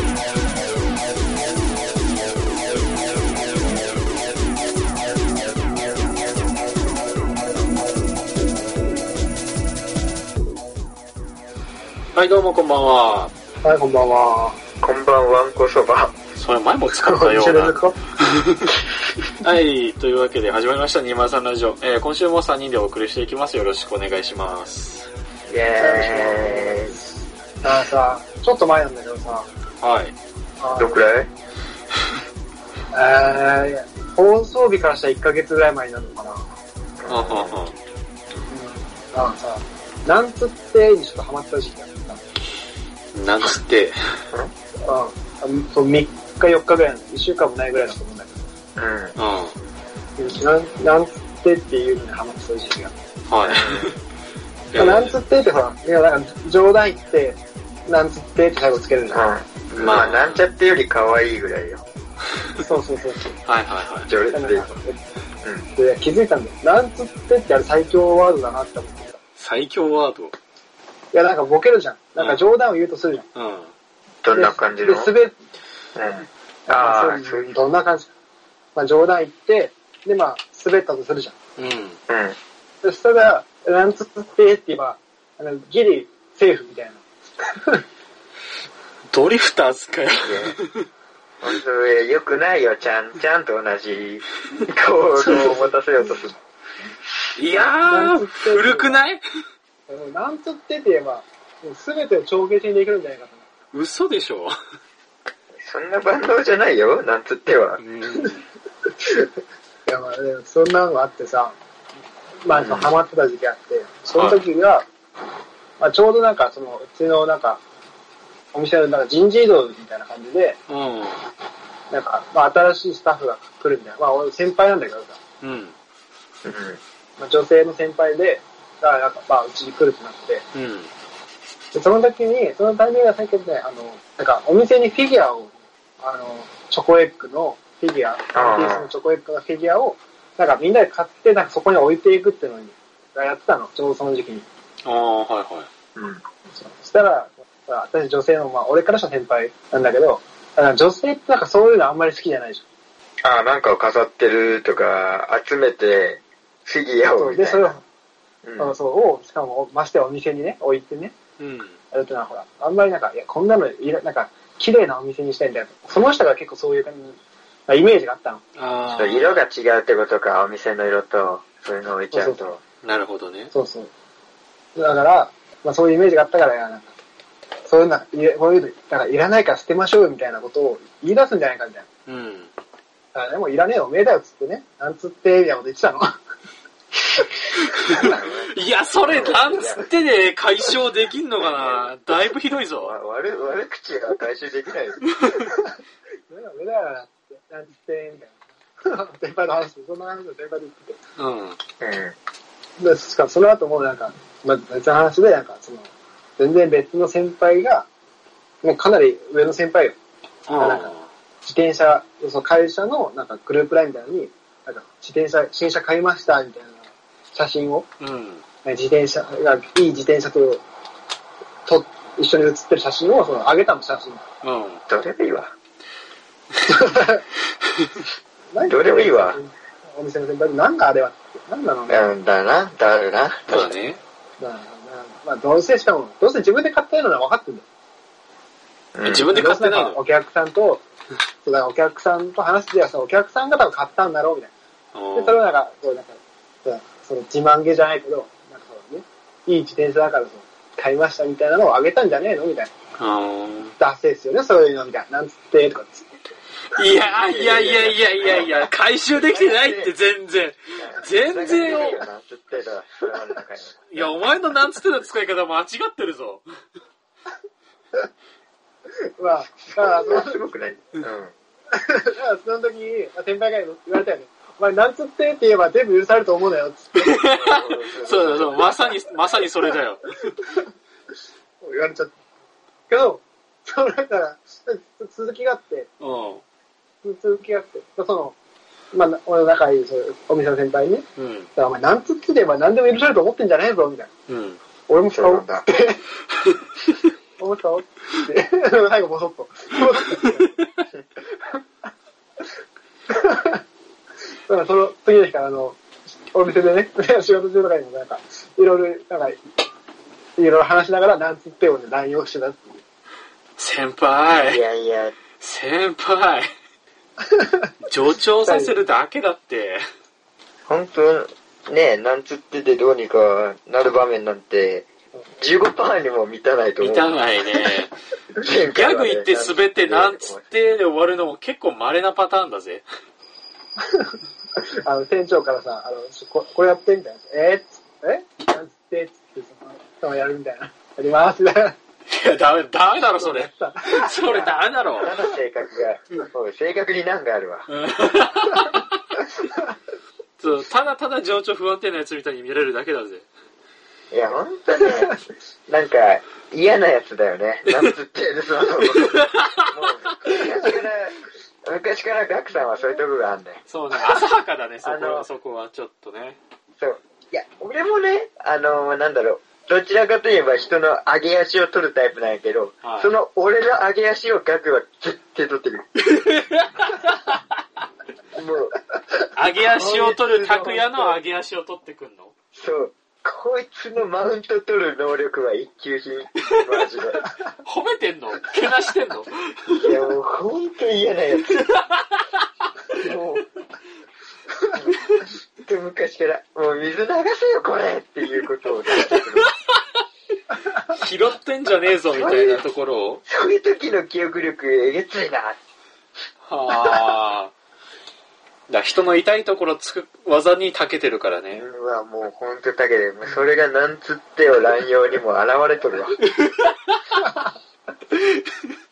はい、どうもこんばんは。はい、こんばんは。こんばんわんこそば。それ前も使ったよ一緒うですな。かはい、というわけで始まりました203ラジオ。えー今週も3人でお送りしていきます。よろしくお願いします。イエーあのさ、ちょっと前なんだけどさ、はい。あイ。どのくらいえー、放送日からしたら1ヶ月ぐらい前になるのかな。うん。うんうんうん。あのさ、なんつってにちょっとハマってた時期があっなんつって、た。うん。そう、3日4日ぐらいの、1週間もないぐらいだと思うんだうん。うん。けど、なんなんつってっていうのにハマってた時期があっ はい。た。なんつってってほら、いや、なんか冗談言って、なんつってって最後つけるんだよ。うん。まあ、なんちゃってより可愛いぐらいよ。そうそうそう そう。はいはいは序だ列かでら。で気づいたんだよ。なんつってってあれ最強ワードだなって思ってさ。い。最強ワード。いや、なんかボケるじゃん。なんか冗談を言うとするじゃん。うん。どんな感じで、ので滑っうん。ああ、そういう。どんな感じまあ冗談言って、で、まあ、滑ったとするじゃん。うん。うん。でそしたら、なんつってって言えば、あの、ギリ、セーフみたいな。ドリフターズかよ。本当えよくないよ、ちゃんちゃんと同じ行動を持たせようとする。いやー、古くないうんなんつってって言えば、すべてを帳消しにできるんじゃないかと思嘘でしょ。そんな万能じゃないよ、なんつってはう。ん。う。いや、まあ、でもそんなのがあってさ、まあ、そのハマってた時期あって、その時が、まあ、ちょうどなんか、その、うちのなんか、お店のなんか人事異動みたいな感じで、うん。なんか、まあ、新しいスタッフが来るみたいな。まあ、俺先輩なんだけどさ、うん。うん。まあ、女性の先輩で、だからなんか、まあ、うちに来るってなっうて、ん。で、その時に、そのタイミングが最近ね、あの、なんか、お店にフィギュアを、あの、チョコエッグのフィギュア、ワンピースのチョコエッグのフィギュアを、なんかみんなで買って、なんかそこに置いていくっていうのに、やってたの、ちょうどその時期に。あー、はいはい。うん。そうそしたら、まあ私女性の、まあ、俺からしたら先輩なんだけど、あの女性ってなんかそういうのあんまり好きじゃないでしょ。ああ、なんかを飾ってるとか、集めて、フィギュアをみで、たそいれをな。、うんそうそうを、しかも、ましてやお店にね、置いてね、うん。やるってのは、ほら、あんまりなんか、いや、こんなのいら、なんか、綺麗なお店にしたいんだよ。その人が結構そういう感じの、イメージがあったの。あそう色ー、が違うってことか、お店の色と、そういうのを置いちゃうそうそと。なるほどね。そうそう。だから、まあそういうイメージがあったから、いやなんか、そういうの、いやこういうの、だからいらないから捨てましょうよみたいなことを言い出すんじゃないかみたいな。うん。だからね、もういらねえよ、おめえだよっつってね、なんつって、みたいなこと言ってたの。 いや、それ、なんつってで解消できんのかなだいぶひどいわぞ。悪悪口は回収できないよ。おめえだよ、おめえだよなって、なんつ って、みたいな。先輩の話、そんな話の先輩で言ってて。うん。うん。で、しかもその後もなんか、まあ、別の話で、なんか、その、全然別の先輩が、もうかなり上の先輩よ。あ自転車、その会社のなんかグループラインみたいなのに、なんか自転車、新車買いました、みたいな写真を、ーうん。自転車が、いい自転車と、と、一緒に写ってる写真を、その、あげたの写 真。うん。どれでいいわ。何どうでもいいわ。お店の先輩に、なんだあれはって。なんなのね。うんだな、だるな。そうだね。まあまあ、どうせ、しかも、どうせ自分で買ったようなのは分かってんだようん自分で買ってないんかのお客さんと、そうだお客さんと話してじゃあそのお客さんが多分買ったんだろうみたいな。で、それをなんか、そうなんか、そうその自慢げじゃないけど、なんかそうね、いい自転車だからそう買いましたみたいなのをあげたんじゃねえのみたいな。うんダセーっすよね、そういうのみたいな。なんつって、とかっつって。いや、いやいやいやいやいや、回収できてないって全然。全然よ。なんつってたそれはなんかいや、お前のなんつってた使い方間違ってるぞ。 まあ、だからその、だすごくない。うん。からその時に、まあ先輩から言われたよね。お前、なんつってって言えば全部許されると思うなよ、つってそうだ、そう、まさに、まさにそれだよ。言われちゃって。けど、そのだから、続きがあって、うん。続きがあって、その、まあ、な俺の仲いい、そういうお店の先輩に、ね、うん。お前、なんつってれば何でも許されると思ってんじゃねえぞ、みたいな。うん。俺も使そおうな。うん だ。思ったおって。 最後、ボソッと。だ から、その次の日から、あの、お店でね、 仕事中とかにもなんか、いろいろ、なんか、いろいろ話しながら、なんつってをね、乱用してたっていう。先い輩やいや、先輩助長させるだけだって。本当ねなんつっててどうにかなる場面なんて、15%にも満たないと思満う。たないね。前ギ回ャはグね言って滑ってなんつってで終わるのも結構稀なパターンだぜ。あの、店長からさ、あの、ちょここれやって、みたいな。えーっつえなんつって、つって、その、そのやるみたいな。やります、みたいな。いや、ダメ、ダメだろ、それ。 それダメだろ。ただ性格が、おい性格に難があるわ。うんそうただただ情緒不安定なやつみたいに見られるだけだぜ。いや、ほんと ね、なんか、嫌なやつだよね。なんつって、その、もう、昔から、昔からガクさんはそういうとこがあんだよ。そうね、浅はかだ ね、そこあのは、そこはちょっとね。そう。いや、俺もね、あのなんだろう、どちらかといえば人の上げ足を取るタイプなんやけど、はいその俺の上げ足をガクは絶対取っ てくる。もう、揚げ足を取る拓也の揚げ足を取ってくんのそう。こいつのマウント取る能力は一級品。マジで。褒めてんのけなしてんのいや、もう本当に嫌なやつ。もう、で昔から、もう水流せよ、これっていうことを。 拾ってんじゃねえぞみたいなところを。そういう時の記憶力、えげついな。はあ。だから人の痛いところつく技に長けてるからね。うわ、もう本当だけで、もうそれがなんつってよ、乱用にも現れとるわ。